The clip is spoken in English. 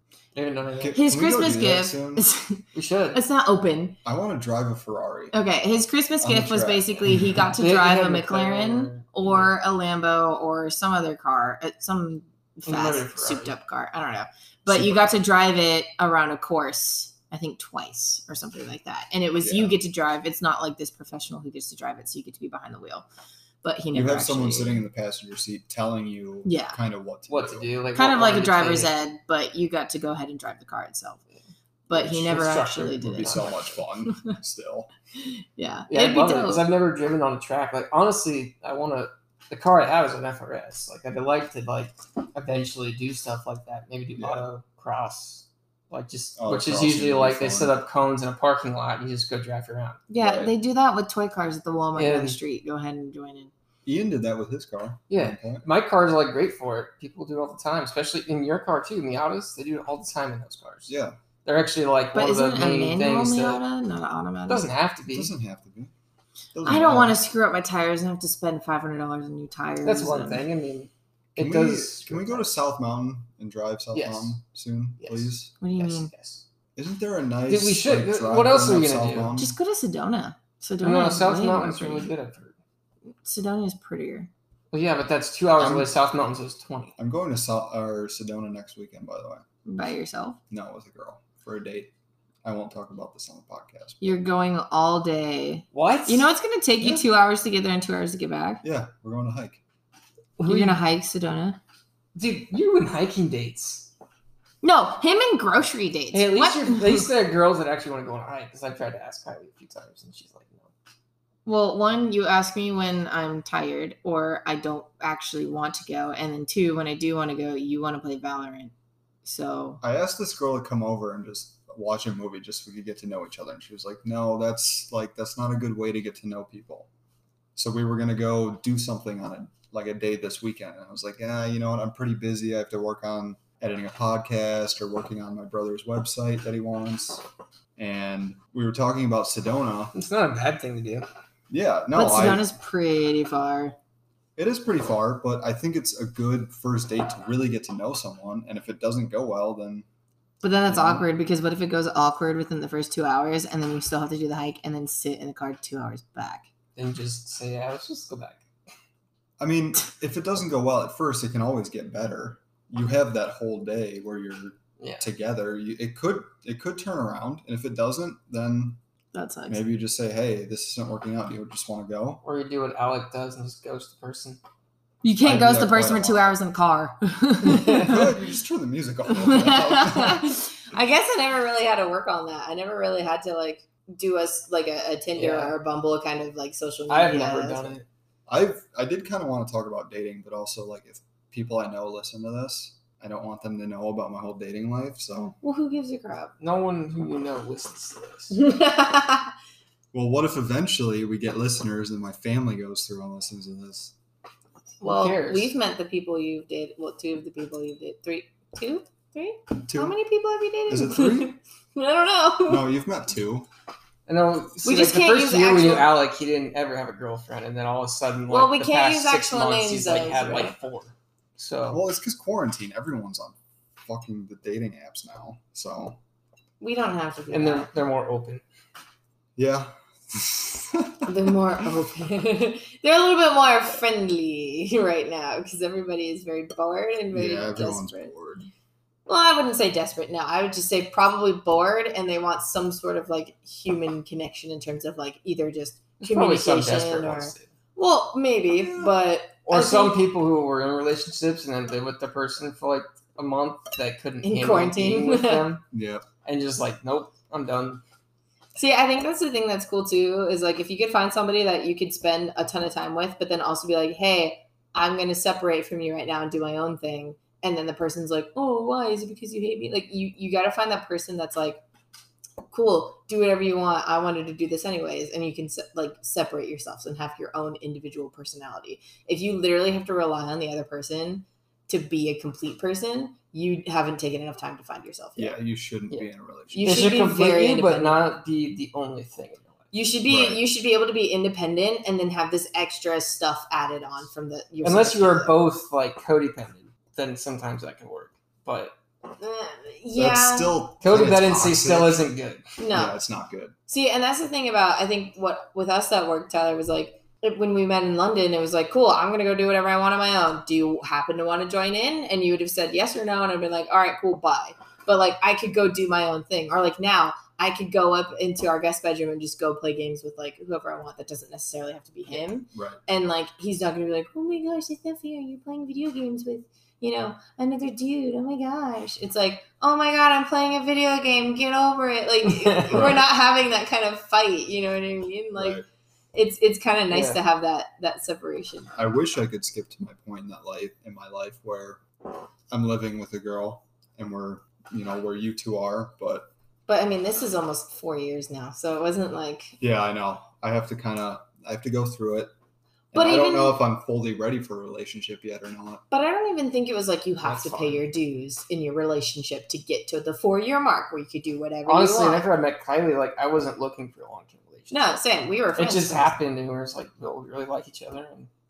We haven't done it yet. Can- His can we go Christmas do that gift. soon? It's, We should. it's not open. I want to drive a Ferrari. Okay, his Christmas On the gift was track. basically he got to They- they drive a had McLaren Mm-hmm. or a Lambo or some other car, uh, some It might have fast been souped Ferrari. up car. I don't know, but Super you got to drive it around a course, I think twice or something like that. And it was Yeah. you get to drive. It's not like this professional who gets to drive it, so you get to be behind the wheel. But he You never have someone actually- sitting in the passenger seat telling you Yeah. kind of what to What do. to do? Like kind what of like a one to driver's take. ed, but you got to go ahead and drive the car itself. But he Which never instructor actually It would did be it. so much fun still. Yeah, Yeah, it'd I be love it dope. because I've never driven on a track. Like honestly, I want to. The car I have is an FRS. Like I'd like to like eventually do stuff like that. Maybe do Yeah. Oh, auto cross, like just Autocross which is would usually be like they fun. set up cones in a parking lot and you just go drive around. yeah, Right. they do that with toy cars at the Walmart down And- the street. Go ahead and join in. Ian did that with his car. Yeah. Okay. My cars are like great for it. People do it all the time, especially in your car too. Miatas, they do it all the time in those cars. Yeah. They're actually like But one of isn't the it a main manual things that Miata, not an automatic? doesn't have to It be. doesn't have to be. Doesn't I don't matter. want to screw up my tires and have to spend five hundred dollars on new tires. Uh, That's one and- thing. I mean, it Can we, does. Can we go to South Mountain and drive South Yes. Mountain soon, Yes. please? What do you Yes, mean? yes. Isn't there a nice? we should- like, drive what else going are we up gonna South do? Mountain? Just go to Sedona. Sedona. No, is South way more Mountain's really pretty. good. I've heard. Sedona is prettier. Well, yeah, but that's two hours I'm- away. South Mountains is twenty. I'm going to South or Sedona next weekend. By the way, By yourself, no, with a girl for a date. I won't talk about this on the podcast. you're going all day. What? You know it's going to take Yeah. you two hours to get there and two hours to get back. Yeah, we're going to hike. You're going to hike Sedona. dude, you're doing hiking dates. No, him and grocery dates. Hey, at least What? you're, at least there are girls that actually want to go on a hike. Because I've tried to ask Kylie a few times, and she's like, no. Well, one, you ask me when I'm tired or I don't actually want to go. And then two, when I do want to go, you want to play Valorant. So I asked this girl to come over and just watch a movie just so we could get to know each other. And she was like, no, that's like, that's not a good way to get to know people. So we were going to go do something on a, like a day this weekend. And I was like, yeah, you know what? I'm pretty busy. I have to work on editing a podcast or working on my brother's website that he wants. And we were talking about Sedona. It's not a bad thing to do. Yeah, no, but I, Sedona's pretty far. it is pretty far, but I think it's a good first date to really get to know someone. And if it doesn't go well, then But then that's Mhm. awkward because what if it goes awkward within the first two hours and then you still have to do the hike and then sit in the car two hours back? Then just say, yeah, let's just go back. I mean, if it doesn't go well at first, it can always get better. You have that whole day where you're Yeah. together. You, it could it could turn around, and if it doesn't, then That sucks. maybe you just say, "Hey, this isn't working out. Do you just want to go?" Or you do what Alec does and just ghost the person. You I do can't ghost that the person quite a for two lot. hours in the car. Good. You just turn the music off. I guess I never really had to work on that. I never really had to like do us like a, a Tinder Yeah. or a Bumble kind of like social media. I've never done it. I've I did kind of want to talk about dating, but also like if people I know listen to this, I don't want them to know about my whole dating life. So, Well, who gives a crap? No one who you know listens to this. That'd well, what if eventually we get listeners and my family goes through and listens to this? Well, who cares? we've met the people you've dated. Well, two of the people you've dated. Three, two, three. Two? How many people have you dated? Is it three? I don't know. No, you've met two. I know. see, just like, can't the first use year we knew actual- Alec, he didn't ever have a girlfriend, and then all of a sudden, like, Well, we the can't past use six actual months, names, he's like though, had right? like four. So Uh, Well, it's because quarantine. Everyone's on fucking the dating apps now. So We don't have to. Do and that. they're they're more open. yeah, They're more open. They're a little bit more friendly right now because everybody is very bored and very yeah, everyone's desperate. bored. Well, I wouldn't say desperate. No, I would just say probably bored, and they want some sort of like human connection in terms of like either just There's probably some Communication desperate or- ones, too. well, maybe, but or I some think- people who were in relationships and then lived with the person for like a month that couldn't In handle quarantine. being with them Yeah, and just like, nope, I'm done. See, I think that's the thing that's cool too is like if you could find somebody that you could spend a ton of time with, but then also be like, hey, I'm going to separate from you right now and do my own thing. And then the person's like, oh, why? Is it because you hate me? Like, you, you got to find that person that's like, cool, do whatever you want. I wanted to do this anyways. And you can se- like separate yourselves and have your own individual personality. If you literally have to rely on the other person to be a complete person, you haven't taken enough time to find yourself yet. Yeah, you shouldn't be in a You relationship. it should should be complete very you, but independent. not be the only thing. in your life. You should be Right. you should be able to be independent and then have this extra stuff added on from the your Unless you are side. both like codependent, then sometimes that can work. But Uh, That's yeah. still codependency still toxic. isn't good. no. Yeah, it's not good. See, and that's the thing about I think what with us that worked, Tyler was like when we met in London, it was like, cool, I'm gonna go do whatever I want on my own. Do you happen to want to join in? And you would have said yes or no, and I'd been like, all right, cool, bye. But like I could go do my own thing, or like now I could go up into our guest bedroom and just go play games with like whoever I want. That doesn't necessarily have to be him. Right. and like he's not gonna be like, oh my gosh, that's not fair. You're playing video games with you know another dude. Oh my gosh, it's like, oh my god, I'm playing a video game. Get over it. Like we're not having that kind of fight. You know what I mean? Like right. it's it's kind of nice Yeah. to have that that separation. I wish I could skip to my point in that life in my life where I'm living with a girl and we're you know where you two are, but But I mean, this is almost four years now, so it wasn't like yeah, I know I have to kind of I have to go through it. And But I don't even- know if I'm fully ready for a relationship yet or not. But I don't even think it was like you have That's to fine. pay your dues in your relationship to get to the four year mark where you could do whatever Honestly, you want. whenever I met Kylie, like I wasn't looking for a long term relationship. no, same. We were it friends. just happened, and we were just like, well, we really like each other, and